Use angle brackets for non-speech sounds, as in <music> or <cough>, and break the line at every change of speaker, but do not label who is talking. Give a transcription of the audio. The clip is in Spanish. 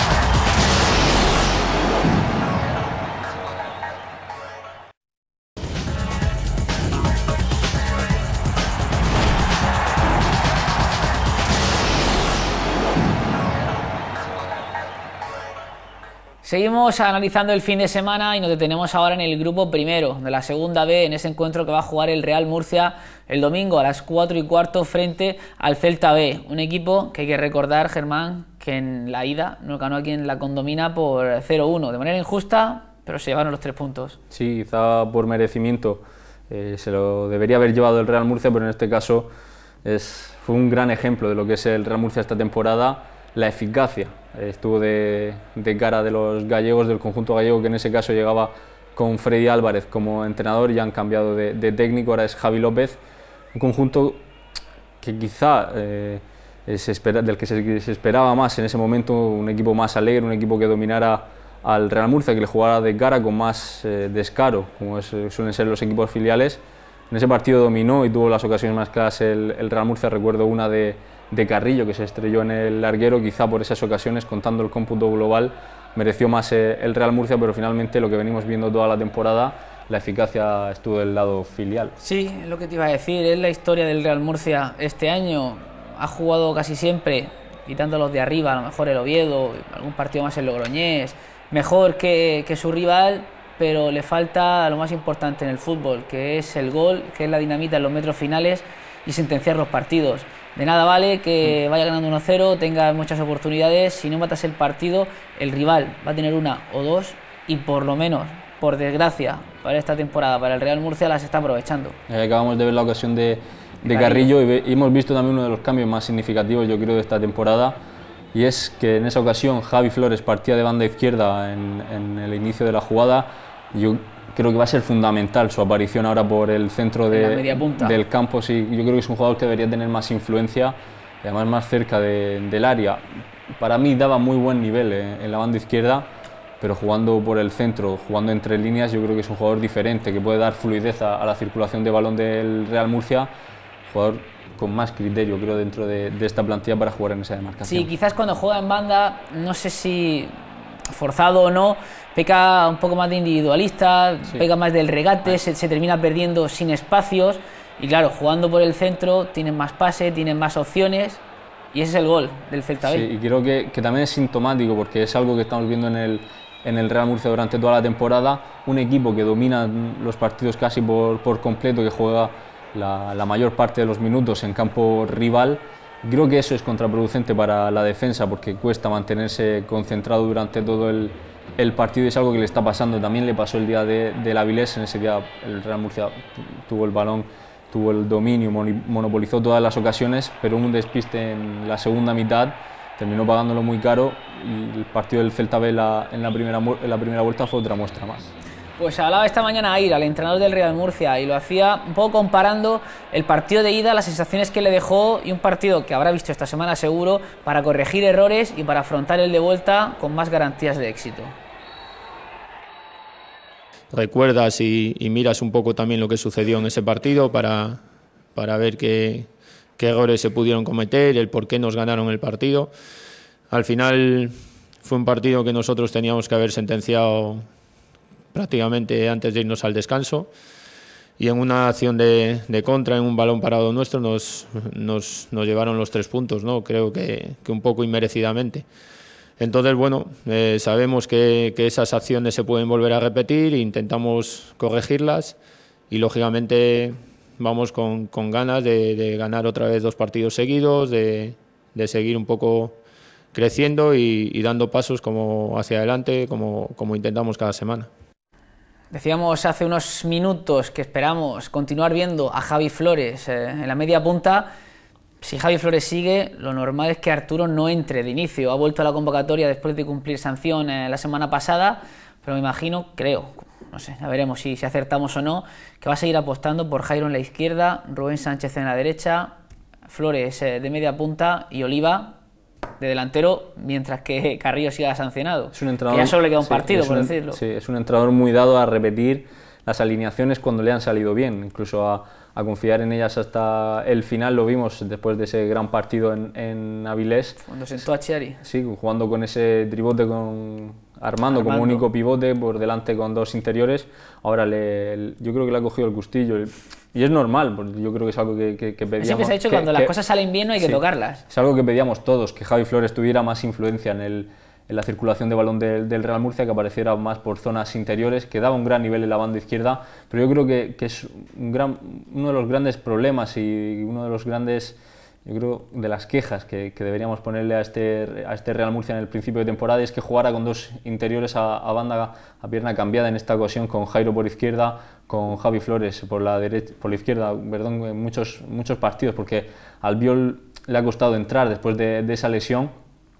Seguimos analizando el fin de semana y nos detenemos ahora en el grupo primero de la segunda B, en ese encuentro que va a jugar el Real Murcia el domingo a las 4 y cuarto frente al Celta B. Un equipo que hay que recordar, Germán, que en la ida no ganó aquí en la condomina por 0-1, de manera injusta, pero se llevaron los tres puntos.
Sí, quizá por merecimiento. Eh, se lo debería haber llevado el Real Murcia, pero en este caso es, fue un gran ejemplo de lo que es el Real Murcia esta temporada la eficacia. Estuvo de, cara de los gallegos, del conjunto gallego, que en ese caso llegaba con Freddy Álvarez como entrenador, ya han cambiado de, técnico, ahora es Javi López, un conjunto que quizá eh, del que se, esperaba más en ese momento, un equipo más alegre, un equipo que dominara al Real Murcia, que le jugara de cara con más eh, descaro, como suelen ser los equipos filiales. En ese partido dominó y tuvo las ocasiones más claras el Real Murcia, recuerdo una de de Carrillo, que se estrelló en el larguero, quizá por esas ocasiones, contando el cómputo global, mereció más eh, el Real Murcia, pero finalmente lo que venimos viendo toda la temporada, la eficacia estuvo del lado filial.
Sí, es lo que te iba a decir, es la historia del Real Murcia este año. Ha jugado casi siempre, quitando los de arriba, a lo mejor el Oviedo, algún partido más el Logroñés, mejor que, que su rival, pero le falta lo más importante en el fútbol, que es el gol, que es la dinamita en los metros finales y sentenciar los partidos. De nada vale que vaya ganando 1-0, tenga muchas oportunidades, si no matas el partido, el rival va a tener una o dos y por lo menos, por desgracia, para esta temporada, para el Real Murcia las está aprovechando.
acabamos de ver la ocasión de, Carrillo y, hemos visto también uno de los cambios más significativos, yo creo, de esta temporada y es que en esa ocasión Javi Flores partía de banda izquierda en, en el inicio de la jugada. Yo creo que va a ser fundamental su aparición ahora por el centro de, del campo. Sí, yo creo que es un jugador que debería tener más influencia además más cerca del área. Para mí daba muy buen nivel en, la banda izquierda, pero jugando por el centro, jugando entre líneas, yo creo que es un jugador diferente, que puede dar fluidez a, la circulación de balón del Real Murcia. Jugador con más criterio, creo, dentro de, de esta plantilla para jugar en esa demarcación.
Sí, quizás cuando juega en banda, no sé si forzado o no, peca un poco más de individualista, pega más del regate, se, termina perdiendo sin espacios y claro, jugando por el centro tienen más pase, tienen más opciones y ese es el gol del Celta
B. Sí, y creo que, también es sintomático porque es algo que estamos viendo en el, en el Real Murcia durante toda la temporada, un equipo que domina los partidos casi por, por completo, que juega la, la mayor parte de los minutos en campo rival. Creo que eso es contraproducente para la defensa porque cuesta mantenerse concentrado durante todo el, el partido es algo que le está pasando. También le pasó el día de, del Avilés, en ese día el Real Murcia tuvo el balón, tuvo el dominio, monopolizó todas las ocasiones, pero un despiste en la segunda mitad terminó pagándolo muy caro y el partido del Celta B en, la primera, en la primera vuelta fue otra muestra más.
Pues hablaba esta mañana Aira, el entrenador del Real Murcia, y lo hacía un poco comparando el partido de ida, las sensaciones que le dejó y un partido que habrá visto esta semana seguro para corregir errores y para afrontar el de vuelta con más garantías de éxito
recuerdas y, miras un poco también lo que sucedió en ese partido para, para ver qué, qué, errores se pudieron cometer, el por qué nos ganaron el partido. Al final fue un partido que nosotros teníamos que haber sentenciado prácticamente antes de irnos al descanso y en una acción de, de contra, en un balón parado nuestro, nos, nos, nos llevaron los tres puntos, ¿no? creo que, que un poco inmerecidamente. Entonces, bueno, eh, sabemos que, esas acciones se pueden volver a repetir, intentamos corregirlas y lógicamente vamos con, ganas de, ganar otra vez dos partidos seguidos, de, seguir un poco creciendo y, dando pasos como hacia adelante, como, como intentamos cada semana.
Decíamos hace unos minutos que esperamos continuar viendo a Javi Flores eh, en la media punta si Javi Flores sigue, lo normal es que Arturo no entre de inicio. Ha vuelto a la convocatoria después de cumplir sanción eh, la semana pasada, pero me imagino, creo, no sé, ya veremos si, si acertamos o no, que va a seguir apostando por Jairo en la izquierda, Rubén Sánchez en la derecha, Flores eh, de media punta y Oliva de delantero, mientras que <laughs> Carrillo siga sancionado. Es un entrenador, que ya solo le queda un partido, por decirlo.
Sí, es un entrenador muy dado a repetir las alineaciones cuando le han salido bien, incluso a a confiar en ellas hasta el final. Lo vimos después de ese gran partido en, en Avilés.
Cuando sentó a Chiari.
Sí, jugando con ese tribote con Armando, como único pivote por delante con dos interiores. Ahora le, yo creo que le ha cogido el gustillo. Y es normal, porque yo creo que es algo que, que, pedíamos.
Siempre se ha dicho que cuando las cosas salen bien no hay que tocarlas.
Es algo que pedíamos todos, que Javi Flores tuviera más influencia en el, en la circulación de balón del Real Murcia, que apareciera más por zonas interiores, que daba un gran nivel en la banda izquierda, pero yo creo que, es un gran, uno de los grandes problemas y uno de los grandes, yo creo, de las quejas que, deberíamos ponerle a este, a este Real Murcia en el principio de temporada es que jugara con dos interiores a, banda, a pierna cambiada, en esta ocasión con Jairo por izquierda, con Javi Flores por la, derecha, por la izquierda, perdón, en muchos, muchos partidos, porque al Viol le ha costado entrar después de, de esa lesión.